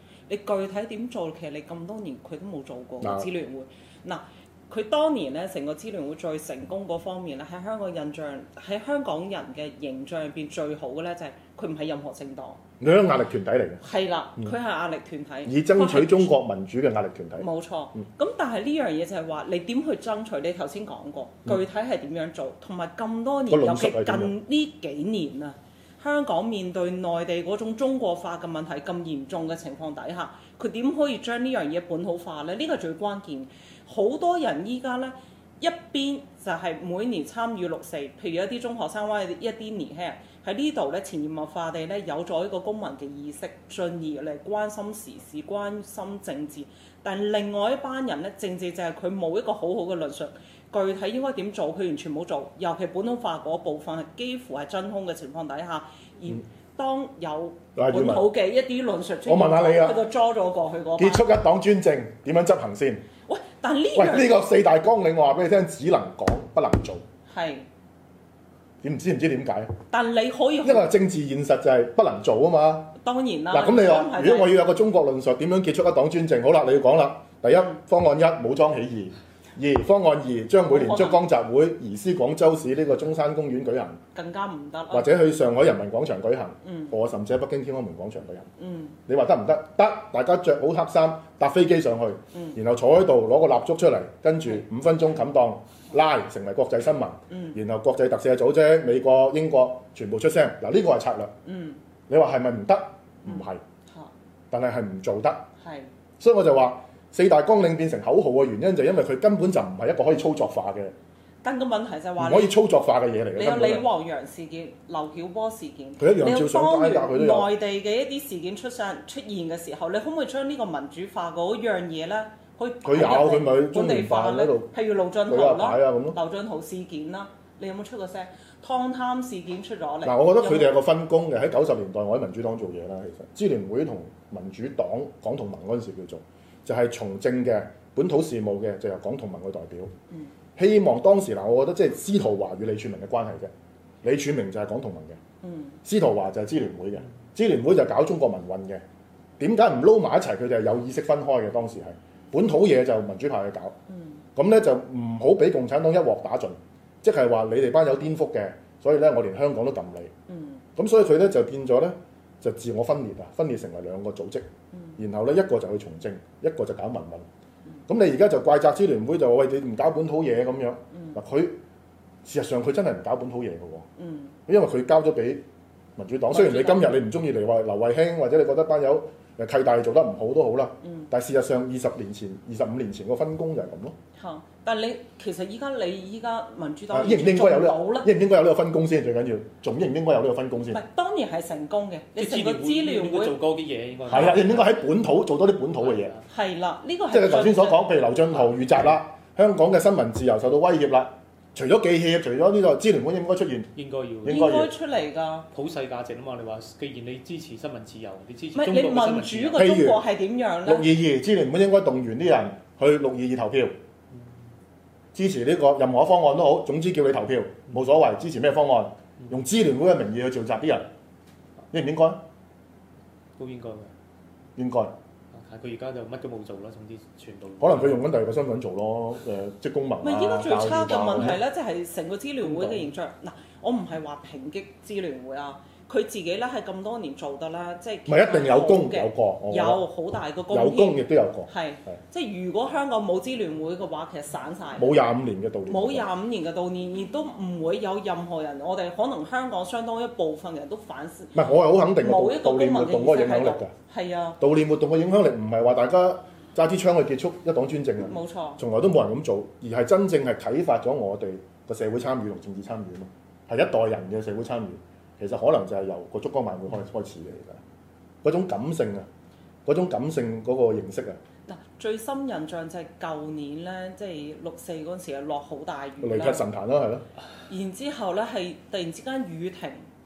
你具體點做，其實你咁多年佢都冇做過嗱支聯會。嗱，佢當年咧成個支聯會最成功嗰方面咧，喺香港印象喺香港人嘅形象入邊最好嘅咧，就係佢唔係任何政黨，你係壓力團體嚟嘅，係啦，佢係壓力團體，嗯以爭佢取係中國民主嘅壓力團體。嗯冇錯，咁但係呢樣嘢就係話你點去爭取？你頭先講過，具體係點樣做，同埋咁多年，嗯個尤論述其係點樣近呢幾年啊，香港面對內地嗰種中國化嘅問題咁嚴重嘅情況底下，佢點可以將呢樣嘢本土化呢？呢個最關鍵。好多人依家呢，一邊就係每年參與六四，譬如一啲中學生或者一啲年輕人喺呢度呢，潛移默化地呢，有咗一個公民嘅意識，進而嚟關心時事、關心政治。但另外一班人呢，正正就係佢冇一個好好嘅論述，具體應該點做，佢完全冇做。尤其本土化嗰部分，幾乎係真空嘅情況底下，而嗯當有本嗱葉文土嘅一啲論述出現，我問下你啊佢就抓咗過去嗰班結。束一黨專政點樣執行先？喂，但呢喂，樣呢個四大綱領我話俾你聽，只能講不能做。係，點知唔知點解？但你可以因為政治現實就係不能做啊嘛。當然啦。嗱，咁你係話如果我要有個中國論述，點樣結束一黨專政？好啦，你要講啦。第一方案一武裝起義，二方案二將每年燭光集會移師廣州市呢個中山公園舉行，更加唔得啦。或者去上海人民廣場舉行，啊嗯我甚至喺北京天安門廣場舉行。嗯你話得唔得？得，大家着好黑衫，搭飛機上去，嗯然後坐喺度攞個蠟燭出嚟，跟住五分鐘冚檔拉，成為國際新聞。嗯然後國際特赦組織、美國、英國全部出聲。嗱，呢個係策略。嗯你話係咪唔得？唔係，嚇但係係唔做得。係所以我就話四大綱領變成口號嘅原因，就因為佢根本就唔係一個可以操作化嘅，但個問題就係話唔可以操作化嘅嘢嚟你嘅。有根本李係旺陽事件、劉曉波事件，佢一樣你有照上街㗎當佢都年有內地嘅一啲事件出上出現嘅時候，你可唔可以將呢個民主化嗰樣嘢咧？佢佢有佢咪本中地聯化辦咧嗰度，譬如盧俊舉下豪牌啦、啊咁咯。劉俊豪事件啦，你有冇出過聲？湯貪事件出咗嚟，嗱，我覺得佢哋有有個分工嘅。喺九十年代，我喺民主黨做嘢啦，其實支聯會同民主黨港同盟嗰陣時叫做，就係、從政嘅本土事務嘅就由港同盟去代表。嗯希望當時嗱，我覺得即係司徒華與李柱銘嘅關係啫。李柱銘就係港同盟嘅，冇嗯司徒華就係支聯會嘅，支聯會就搞中國民運嘅。點解唔撈埋一齊？佢就係有意識分開嘅。當時係本土嘢就民主派去搞。嗯咁咧就唔好俾共產黨一鑊打盡，即係話你哋班有顛覆嘅，所以咧我連香港都撳你。嗯咁所以佢咧就變咗咧就自我分裂啊，分裂成為兩個組織，嗯然後咧一個就去從政，一個就搞民運。咁你而家就怪責支聯會就話喂你唔搞本土嘢咁樣嗯嗱，佢事實上佢真係唔搞本土嘢嘅喎，嗯因為佢交咗俾民主黨。雖然你今日你唔中意嚟話劉慧卿或者你覺得班友誒契弟做得唔好都好啦，嗯但係事實上二十年前、二十五年前個分工就係咁咯。嚇！但你其實依家你依家民主啊黨應唔應該做唔有呢到？咧？應唔應該有呢個分工先最緊要，仲應唔應該有呢個分工唔先？係當然係成功嘅，你成個即係資支料聯會應該會做多啲嘢應該係啊，應唔應該喺本土做多啲本土嘅嘢？係啦，呢個係即係你頭先所最講，譬如劉俊豪遇襲啦，香港嘅新聞自由受到威脅啦。除咗記協，除咗呢個支聯會應該出現，應該要應應該要該出嚟㗎。普世價值啊嘛！你話既然你支持新聞自由，你支唔持係中你國嘅新聞自民由主，嘅中國係點樣六二咧？二支聯會應該動員啲人去六二二投票，支持呢個任何方案都好，總之叫你投票冇所謂，支持咩方案，嗯用支聯會嘅名義去召集啲人，應唔應該？都應該嘅。應該，但係佢而家就乜都冇做啦，總之全部可能佢用緊第二個身份做咯，誒、職工盟唔啊係依家最差嘅教育啊問題咧，就係成個支聯會嘅形象。嗱，我唔係話抨擊支聯會啊，佢自己咧係咁多年做得啦，即係唔係一定有功有嘅，過，我覺得有好大個貢有功獻。亦都有過，係，即係如果香港冇支聯會嘅話，其實散晒。冇廿五年嘅道理。冇廿五年嘅悼念，亦都唔會有任何人。我哋可能香港相當一部分人都反思，唔係，我係好肯定冇一嘅個悼公民念活嘅動嗰個意影識響喺力度㗎。。係啊，悼念活動嘅影響力唔係話大家揸支槍去結束一黨專政啊，冇錯。從來都冇人咁做，而係真正係啟發咗我哋個社會參與同政治參與啊嘛，係一代人嘅社會參與。其實可能就係由個燭光晚會開開始嘅，其實嗰種感性啊，嗰種感性嗰個認識啊，嗱，最深印象就係舊年咧，即係六四嗰陣時係落好大雨雷啦咳，神壇啦，係咯，然之後咧係突然之間雨停，